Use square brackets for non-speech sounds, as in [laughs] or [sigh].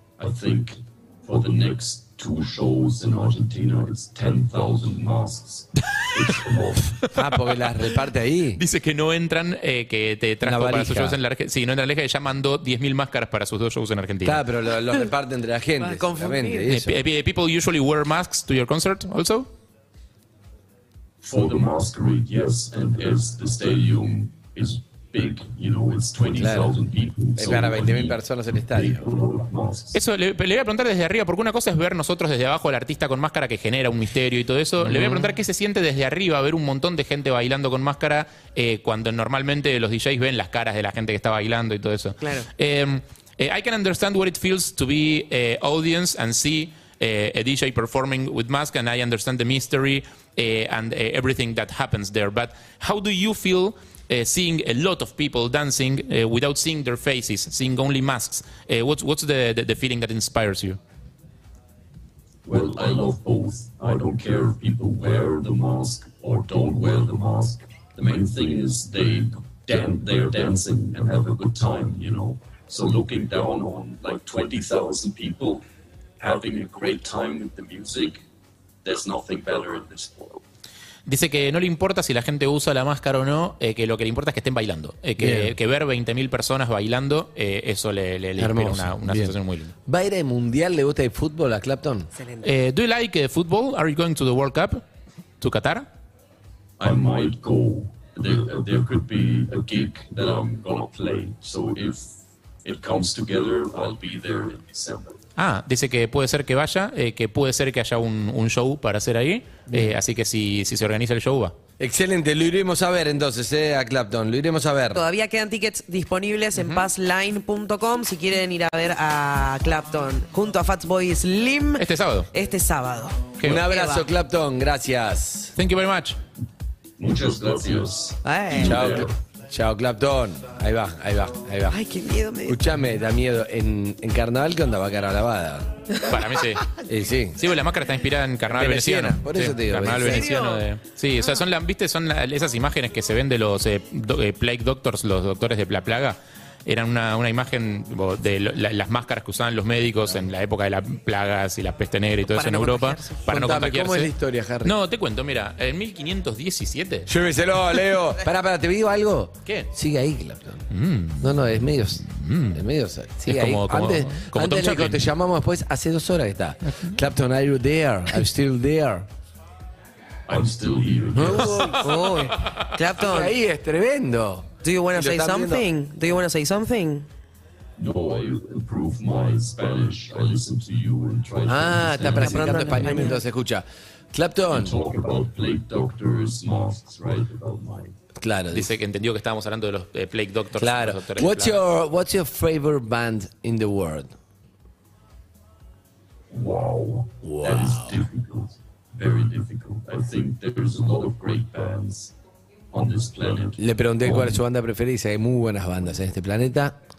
I think, for the next two shows in Argentina, it's 10,000 masks. It's a lot. Ah, porque las reparte [laughs] ahí. Dice que no entran, eh, que te trajo La para sus valija. shows en la Argentina. Sí, no entran en la valija, que ya mandó 10.000 máscaras para sus dos shows en Argentina. Está, pero los reparte entre la gente. Para confundir. seguramente, Eh, eso. pe- eh, people usually wear masks to your concert also? For the masquerade, yes, and as the stadium is big, you know, it's 20,000 people. Es para 20.000 personas el estadio. Eso le, le voy a preguntar desde arriba, porque una cosa es ver nosotros desde abajo al artista con máscara que genera un misterio y todo eso. Le voy a preguntar qué se siente desde arriba ver un montón de gente bailando con máscara eh, cuando normalmente los DJs ven las caras de la gente que está bailando y todo eso. Claro. Eh, eh, I can understand what it feels to be eh, audience and see eh, a DJ performing with mask, and I understand the mystery eh, and eh, everything that happens there. But how do you feel eh, seeing a lot of people dancing eh, without seeing their faces, seeing only masks? Eh, what's what's the, the, the feeling that inspires you? Well, I love both. I don't care if people wear the mask or don't wear the mask. The main thing is they dan- they're dancing and have a good time, you know. So looking down on like 20,000 people having a great time with the music, there's nothing better in this world. Dice que no le importa si la gente usa la máscara o no, eh, que lo que le importa es que estén bailando. Eh, que, Bien. que ver 20.000 personas bailando, eh, eso le, le, le inspira Hermoso. una, una Bien. sensación muy linda. ¿Va a ir al mundial? ¿Le gusta el fútbol a Clapton? Excelente. Eh, do you like eh, football? Are you going to the World Cup? To Qatar? I might go. There, there could be a gig that I'm gonna play. So if it comes together, I'll be there in December. Ah, dice que puede ser que vaya, eh, que puede ser que haya un, un show para hacer ahí. Eh, así que si, si se organiza el show, va. Excelente, lo iremos a ver entonces, eh, a Clapton. Lo iremos a ver. Todavía quedan tickets disponibles en passline.com si quieren ir a ver a Clapton junto a Fatboy Slim Este sábado. este sábado. Qué Un bueno. abrazo, Eva. Clapton. Gracias. Thank you very much. Muchas gracias. Ay. Chao, Cla- chao, Clapton. Ahí va, ahí va, ahí va. Ay, eh. qué miedo me dio. Escuchame, da miedo. En, en carnaval, ¿qué onda? Va a cara lavada. Para mí sí. Eh, sí. Sí, bueno, la máscara está inspirada en carnaval Veneciana, veneciano. por eso Sí, te digo, Carnaval veneciano. veneciano. de- sí, o sea, son, las, ¿viste? son la- esas imágenes que se ven de los eh, do- eh, Plague Doctors, los doctores de la plaga. Eran una, una imagen tipo, de lo- la- las máscaras que usaban los médicos en la época de las plagas y la peste negra y todo Para eso no en Europa. contagiarse. Para no Contame, contagiarse. ¿cómo es la historia, Harry? No, te cuento, mira, en 1517 [laughs] Lléveselo, Leo. Pará, pará, te digo algo. ¿Qué? Mm. Sigue ahí, Clapton. No, no, es medio. Es medio. Sigue Es ahí. como- como- antes como Tom antes de que Chaplin. te llamamos después, hace dos horas que está. Clapton, are you there? I'm still there. I'm still here. Uy, Clapton, Ahí es tremendo. do you wanna Si lo say están viendo- something? Do you wanna say something? No, I improve my Spanish. I listen to you and try to Ah, está understand practicando Hablando español español. mientras escucha. Clapton. and talk about plague doctors, masks, right? About mine. Claro, dice. dice que entendió que estábamos hablando de los eh, Plague Doctors. los Claro. doctores de What's plaga. your, what's your favorite band in the world? Wow. That is difficult. Very difficult. I think there's a lot of great bands on this planet. Le pregunté cuál es Oh. su banda preferida y dice, hay muy buenas bandas en este planeta.